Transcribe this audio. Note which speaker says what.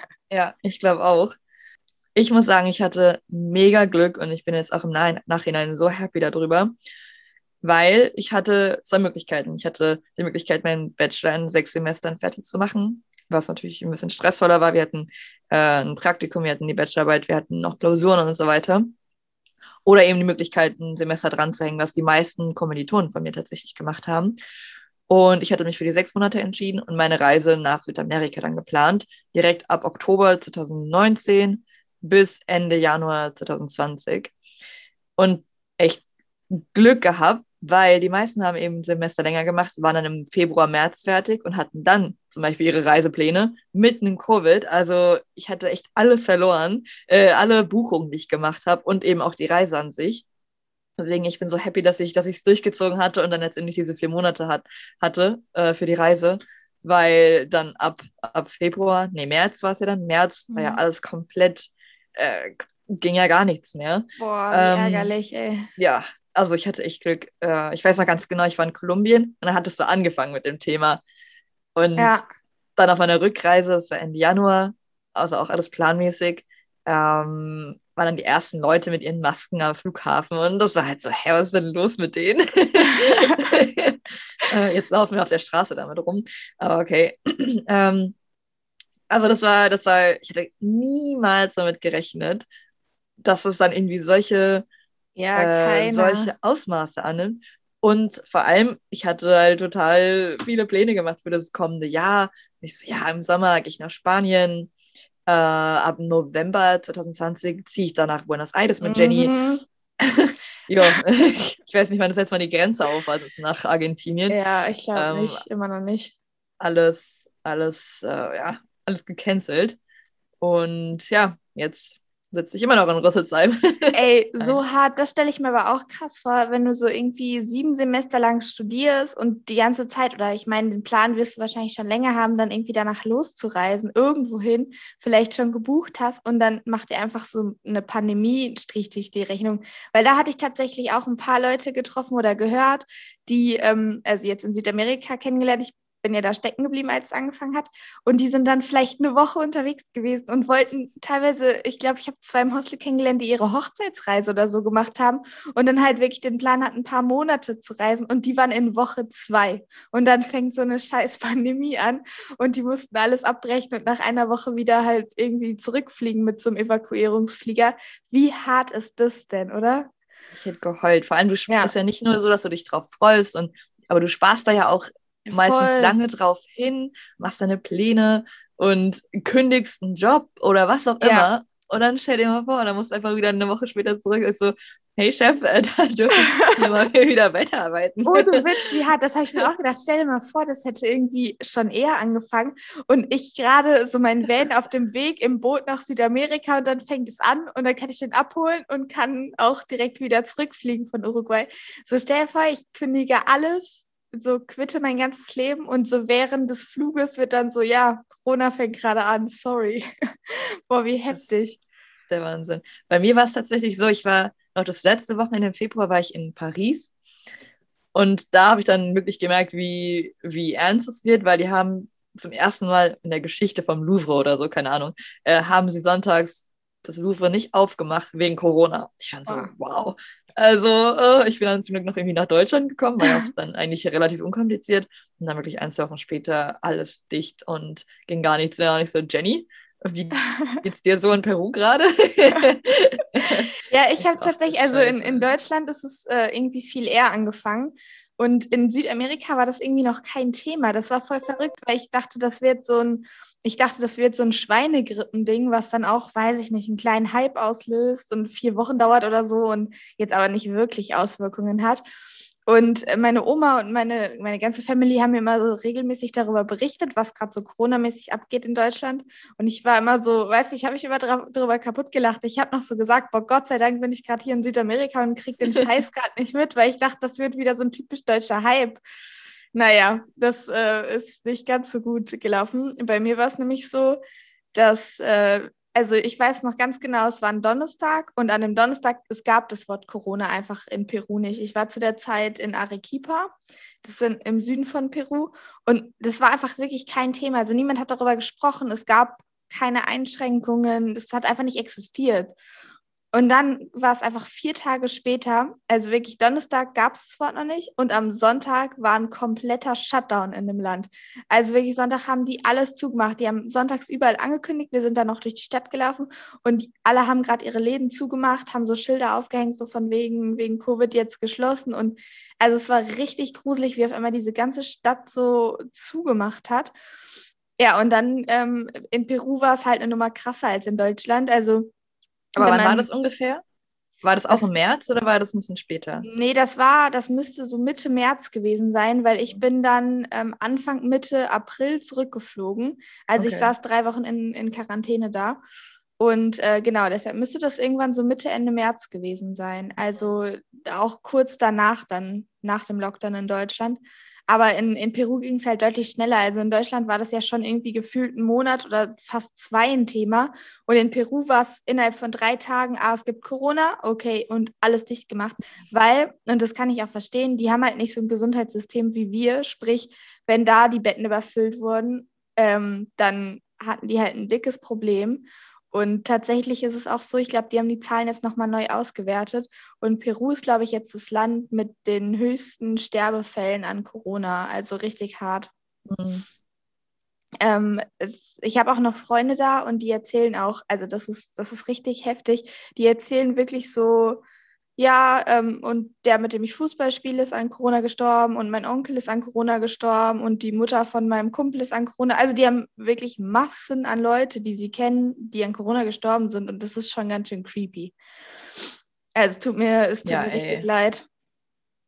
Speaker 1: Ja, ich glaube auch. Ich muss sagen, ich hatte mega Glück und ich bin jetzt auch im Nachhinein so happy darüber, weil ich hatte zwei Möglichkeiten. Ich hatte die Möglichkeit, meinen Bachelor in sechs Semestern fertig zu machen, was natürlich ein bisschen stressvoller war. Wir hatten äh, ein Praktikum, wir hatten die Bachelorarbeit, wir hatten noch Klausuren und so weiter. Oder eben die Möglichkeit, ein Semester dran zu hängen, was die meisten Kommilitonen von mir tatsächlich gemacht haben. Und ich hatte mich für die sechs Monate entschieden und meine Reise nach Südamerika dann geplant. Direkt ab Oktober 2019 bis Ende Januar 2020. Und echt Glück gehabt, weil die meisten haben eben ein Semester länger gemacht, waren dann im Februar, März fertig und hatten dann zum Beispiel ihre Reisepläne mitten in Covid. Also ich hatte echt alles verloren, äh, alle Buchungen, die ich gemacht habe und eben auch die Reise an sich. Deswegen, ich bin so happy, dass ich dass es durchgezogen hatte und dann letztendlich diese vier Monate hat, hatte äh, für die Reise, weil dann ab, ab Februar, nee, März war es ja dann, März mhm. war ja mhm. alles komplett, äh, ging ja gar nichts mehr.
Speaker 2: Boah, wie ähm, ärgerlich, ey.
Speaker 1: Ja, also ich hatte echt Glück. Äh, ich weiß noch ganz genau, ich war in Kolumbien und dann hattest du angefangen mit dem Thema. Und ja. dann auf meiner Rückreise, das war Ende Januar, also auch alles planmäßig, ähm, waren dann die ersten Leute mit ihren Masken am Flughafen und das war halt so, hä, was ist denn los mit denen? äh, jetzt laufen wir auf der Straße damit rum, aber okay. ähm, also das war, das war, ich hätte niemals damit gerechnet, dass es dann irgendwie solche, ja, äh, solche Ausmaße annimmt. Und vor allem, ich hatte halt total viele Pläne gemacht für das kommende Jahr. Ich so, ja, im Sommer gehe ich nach Spanien, äh, ab November 2020 ziehe ich dann nach Buenos Aires mit Jenny. Mhm. jo, ich weiß nicht, wann das jetzt mal die Grenze auf also nach Argentinien.
Speaker 2: Ja, ich glaube ähm, nicht, immer noch nicht.
Speaker 1: Alles, alles, äh, ja, alles gecancelt. Und ja, jetzt sitze ich immer noch in Rüsselsheim.
Speaker 2: Ey, so hart, das stelle ich mir aber auch krass vor, wenn du so irgendwie sieben Semester lang studierst und die ganze Zeit, oder ich meine, den Plan wirst du wahrscheinlich schon länger haben, dann irgendwie danach loszureisen, irgendwohin, vielleicht schon gebucht hast und dann macht ihr einfach so eine Pandemie, strich durch die Rechnung. Weil da hatte ich tatsächlich auch ein paar Leute getroffen oder gehört, die, ähm, also jetzt in Südamerika kennengelernt, ich bin ja da stecken geblieben, als es angefangen hat. Und die sind dann vielleicht eine Woche unterwegs gewesen und wollten teilweise, ich glaube, ich habe zwei im Hostel kennengelernt, die ihre Hochzeitsreise oder so gemacht haben und dann halt wirklich den Plan hatten, ein paar Monate zu reisen und die waren in Woche zwei. Und dann fängt so eine scheiß Pandemie an und die mussten alles abbrechen und nach einer Woche wieder halt irgendwie zurückfliegen mit so einem Evakuierungsflieger. Wie hart ist das denn, oder?
Speaker 1: Ich hätte geheult. Vor allem, du ja. ist ja nicht nur so, dass du dich drauf freust und aber du sparst da ja auch meistens Voll. lange drauf hin, machst deine Pläne und kündigst einen Job oder was auch immer. Ja. Und dann stell dir mal vor, dann musst du einfach wieder eine Woche später zurück. So, hey Chef, äh, da dürfen wir mal wieder weiterarbeiten.
Speaker 2: Oh, du Witz, wie hart, das habe ich mir auch gedacht. Stell dir mal vor, das hätte irgendwie schon eher angefangen. Und ich gerade so meinen Van auf dem Weg im Boot nach Südamerika und dann fängt es an und dann kann ich den abholen und kann auch direkt wieder zurückfliegen von Uruguay. So stell dir vor, ich kündige alles so quitte mein ganzes Leben und so während des Fluges wird dann so, ja, Corona fängt gerade an, sorry. Boah, wie heftig.
Speaker 1: Das ist der Wahnsinn. Bei mir war es tatsächlich so, ich war noch das letzte Wochenende im Februar war ich in Paris und da habe ich dann wirklich gemerkt, wie, wie ernst es wird, weil die haben zum ersten Mal in der Geschichte vom Louvre oder so, keine Ahnung, äh, haben sie sonntags das Louvre nicht aufgemacht wegen Corona. Ich fand so, ah. wow. Also, äh, ich bin dann zum Glück noch irgendwie nach Deutschland gekommen, war auch dann eigentlich relativ unkompliziert. Und dann wirklich ein, zwei Wochen später alles dicht und ging gar nichts mehr. Und ich so, Jenny, wie geht's dir so in Peru gerade?
Speaker 2: ja, ich habe tatsächlich, also in, in Deutschland ist es äh, irgendwie viel eher angefangen. Und in Südamerika war das irgendwie noch kein Thema. Das war voll verrückt, weil ich dachte, das wird so ein, ich dachte, das wird so ein Schweinegrippending, was dann auch, weiß ich nicht, einen kleinen Hype auslöst und vier Wochen dauert oder so und jetzt aber nicht wirklich Auswirkungen hat. Und meine Oma und meine, meine ganze Family haben mir immer so regelmäßig darüber berichtet, was gerade so Corona-mäßig abgeht in Deutschland. Und ich war immer so, weißt du, ich habe mich immer darüber kaputt gelacht. Ich habe noch so gesagt, boah, Gott sei Dank bin ich gerade hier in Südamerika und kriege den Scheiß gerade nicht mit, weil ich dachte, das wird wieder so ein typisch deutscher Hype. Naja, das äh, ist nicht ganz so gut gelaufen. Bei mir war es nämlich so, dass äh, also ich weiß noch ganz genau, es war ein Donnerstag und an dem Donnerstag, es gab das Wort Corona einfach in Peru nicht. Ich war zu der Zeit in Arequipa, das ist im Süden von Peru und das war einfach wirklich kein Thema. Also niemand hat darüber gesprochen. Es gab keine Einschränkungen. Das hat einfach nicht existiert. Und dann war es einfach vier Tage später, also wirklich Donnerstag gab es das Wort noch nicht und am Sonntag war ein kompletter Shutdown in dem Land. Also wirklich Sonntag haben die alles zugemacht. Die haben sonntags überall angekündigt, wir sind dann noch durch die Stadt gelaufen und alle haben gerade ihre Läden zugemacht, haben so Schilder aufgehängt, so von wegen, wegen Covid jetzt geschlossen. Und also es war richtig gruselig, wie auf einmal diese ganze Stadt so zugemacht hat. Ja, und dann ähm, in Peru war es halt eine Nummer krasser als in Deutschland. Also
Speaker 1: aber wann war das ungefähr? War das auch das, im März oder war das ein bisschen später?
Speaker 2: Nee, das war, das müsste so Mitte März gewesen sein, weil ich bin dann ähm, Anfang Mitte April zurückgeflogen. Also okay. ich saß drei Wochen in, in Quarantäne da. Und äh, genau, deshalb müsste das irgendwann so Mitte, Ende März gewesen sein. Also auch kurz danach, dann nach dem Lockdown in Deutschland. Aber in, in Peru ging es halt deutlich schneller. Also in Deutschland war das ja schon irgendwie gefühlt ein Monat oder fast zwei ein Thema. Und in Peru war es innerhalb von drei Tagen, ah, es gibt Corona, okay, und alles dicht gemacht. Weil, und das kann ich auch verstehen, die haben halt nicht so ein Gesundheitssystem wie wir. Sprich, wenn da die Betten überfüllt wurden, ähm, dann hatten die halt ein dickes Problem. Und tatsächlich ist es auch so, ich glaube, die haben die Zahlen jetzt nochmal neu ausgewertet. Und Peru ist, glaube ich, jetzt das Land mit den höchsten Sterbefällen an Corona. Also richtig hart. Mhm. Ähm, es, ich habe auch noch Freunde da und die erzählen auch, also das ist, das ist richtig heftig. Die erzählen wirklich so, ja, ähm, und der, mit dem ich Fußball spiele, ist an Corona gestorben und mein Onkel ist an Corona gestorben und die Mutter von meinem Kumpel ist an Corona. Also die haben wirklich Massen an Leute, die sie kennen, die an Corona gestorben sind und das ist schon ganz schön creepy. Also es tut mir, es tut ja, mir richtig leid.